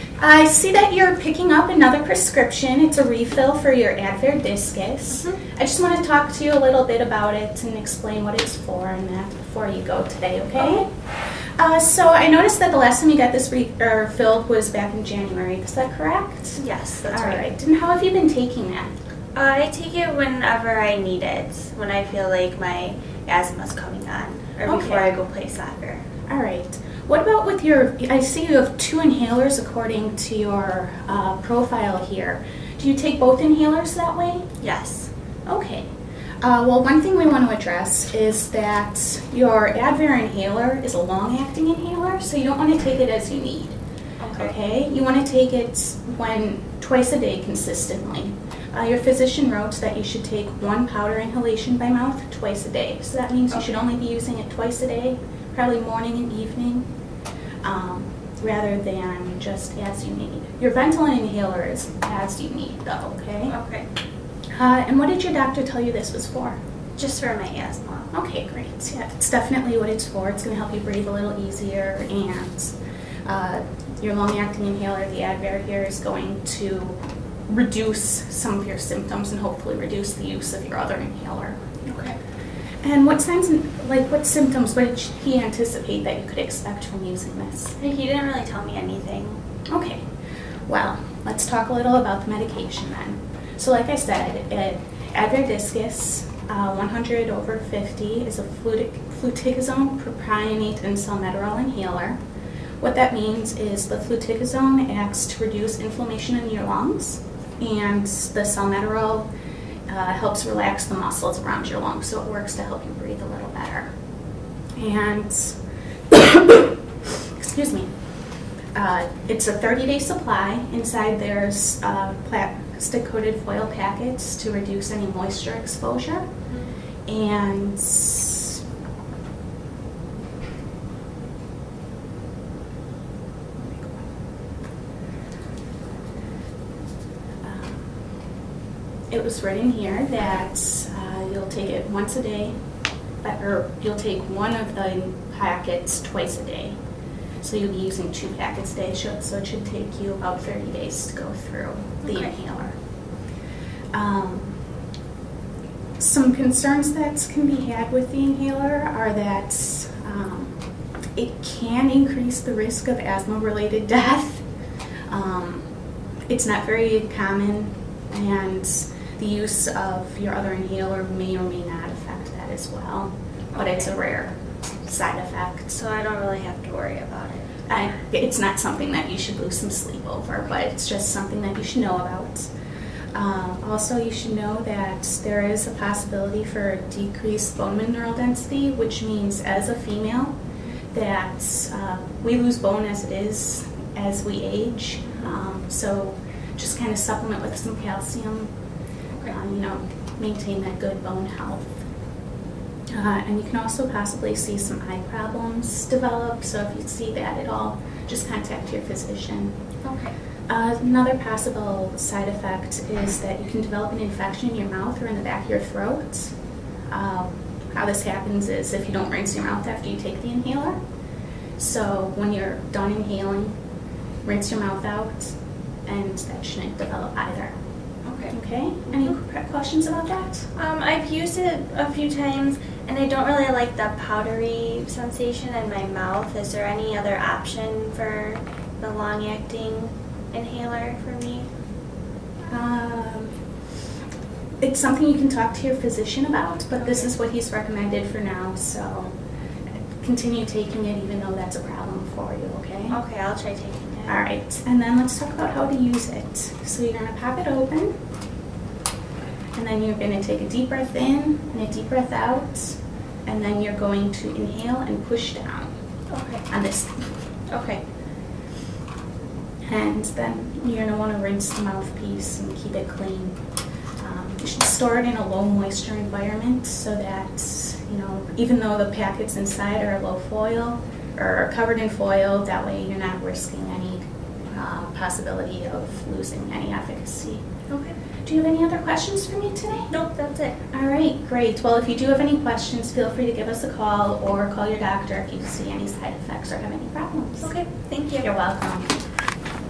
I see that you're picking up another prescription. It's a refill for your Advair Diskus. Mhm. I just want to talk to you a little bit about it and explain what it's for and that before you go today, okay? Okay. Uh, so I noticed that the last time you got this refilled was back in January. Is that correct? Yes, that's All right. right. And how have you been taking that? I take it whenever I need it, when I feel like my asthma's coming on, or before Okay. I go play soccer. All right. What about with your? I see you have two inhalers according to your uh, profile here. Do you take both inhalers that way? Yes. Okay. Uh, well, one thing we want to address is that your Advair inhaler is a long-acting inhaler, so you don't want to take it as you need. Okay. You want to take it when twice a day consistently. Uh, your physician wrote that you should take one powder inhalation by mouth twice a day. So that means you should only be using it twice a day, probably morning and evening, um, rather than just as you need. Your Ventolin inhaler is as you need, though. Okay. Okay. Uh, and what did your doctor tell you this was for? Just for my asthma. Okay, great. Yeah, it's definitely what it's for. It's going to help you breathe a little easier, and uh, your long-acting inhaler, the Advair here, is going to reduce some of your symptoms and hopefully reduce the use of your other inhaler. Okay. And what signs, and- like what symptoms, what did he anticipate that you could expect from using this? He didn't really tell me anything. Okay, well, let's talk a little about the medication then. So, like I said, it, Advair Diskus uh, 100 over 50 is a flutic, fluticasone, propionate, and salmeterol inhaler. What that means is the fluticasone acts to reduce inflammation in your lungs, and the salmeterol uh, helps relax the muscles around your lungs, so it works to help you breathe a little better. And, excuse me, uh, it's a 30 day supply. Inside there's uh, plastic coated foil packets to reduce any moisture exposure. And um, it was written here that uh, you'll take it once a day, but- or you'll take one of the packets twice a day. So you'll be using two packets a day, so so it should take you about 30 days to go through the Okay. inhaler. Um, some concerns that can be had with the inhaler are that um, it can increase the risk of asthma-related death. Um, it's not very common, and the use of your other inhaler may or may not affect that as well. But it's a rare side effect. So I don't really have to worry about it. I, it's not something that you should lose some sleep over, but it's just something that you should know about. Uh, also, you should know that there is a possibility for decreased bone mineral density, which means as a female that uh, we lose bone as it is as we age. Um, so just kind of supplement with some calcium, you know, maintain that good bone health. Uh, and you can also possibly see some eye problems develop. So if you see that at all, just contact your physician. Okay. Uh, another possible side effect is that you can develop an infection in your mouth or in the back of your throat. Uh, how this happens is if you don't rinse your mouth after you take the inhaler. So when you're done inhaling, rinse your mouth out, and that shouldn't develop either. Okay. Okay? Any qu- questions about that? Um, I've used it a few times, and I don't really like the powdery sensation in my mouth. Is there any other option for the long-acting inhaler for me? Um, it's something you can talk to your physician about, but this is what he's recommended for now, so continue taking it even though that's a problem for you, okay? Okay, I'll try taking it. All right, and then let's talk about how to use it. So you're gonna pop it open, and then you're gonna take a deep breath in and a deep breath out, and then you're going to inhale and push down Okay. on this. Okay. And then you're gonna wanna rinse the mouthpiece and keep it clean. Um, You should store it in a low moisture environment so that, you know, even though the packets inside are a low foil or covered in foil, that way you're not risking any uh, possibility of losing any efficacy. Okay. Do you have any other questions for me today? Nope, that's it. All right, great. Well, if you do have any questions, feel free to give us a call or call your doctor if you see any side effects or have any problems. Okay, thank you. You're welcome.